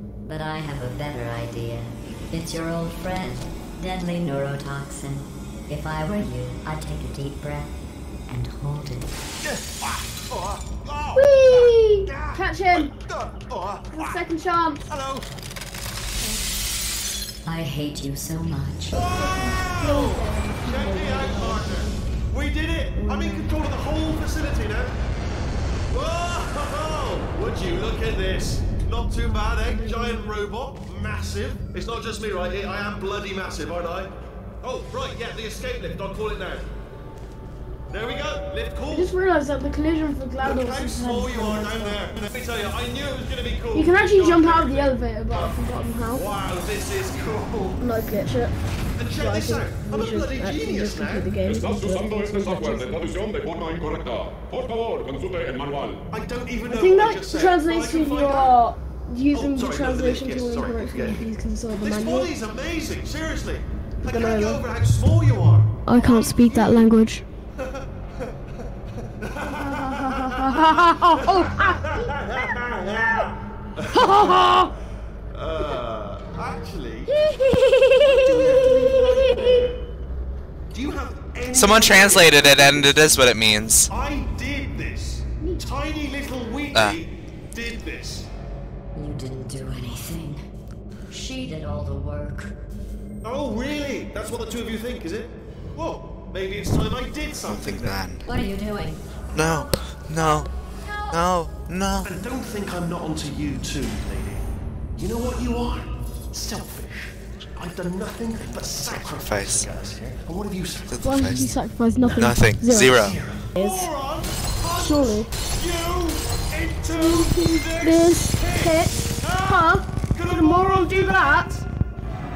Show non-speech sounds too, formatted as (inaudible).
But I have a better idea. It's your old friend, deadly neurotoxin. If I were you, I'd take a deep breath and hold it. Whee! Catch him! The second chance. hello. I hate you so much. Check me out, partner. We did it. I'm in control of the whole facility now. Whoa! Would you look at this? Not too bad, eh? Giant robot, massive. It's not just me, right? I am bloody massive, aren't I? Oh, right, yeah, the escape lift. I'll call it now. There we go. Lift I just realised that the collision for Look GLaDOS how is small you are down there. Let me tell you, I knew it was going to be cool. You can actually jump out of the elevator, but I've forgotten how. Wow, this is cool. No glitch it. And check So I this out. think I'm a bloody genius now. complete the game. Estás because usando it's este software de glitches. traducción de forma incorrecta. Por favor, consulte el manual. I don't even know I think what I that just translates to can you are using Oh, the sorry, translation yes, tool sorry, incorrectly. yeah. Please consult the This manual. body's amazing, seriously. I Gonna can't get over. over how small you are. I can't speak that language. Uh, actually, (laughs) do you have any Someone translated it, and it is what it means. I did this. Tiny little Wheatley Ah. did this. You didn't do anything. She did all the work. Oh, really? That's what the two of you think, is it? Well, maybe it's time I did something then. What are you doing? No, no, no, no. And don't think I'm not onto you too, lady. You know what you are? Selfish. I've done nothing but sacrifice to get us here. And what have you sacrificed? Why did you sacrifice nothing? Nothing. Zero. Zero. Moron! Surely. you into this This pit. Huh? Could a moron do that?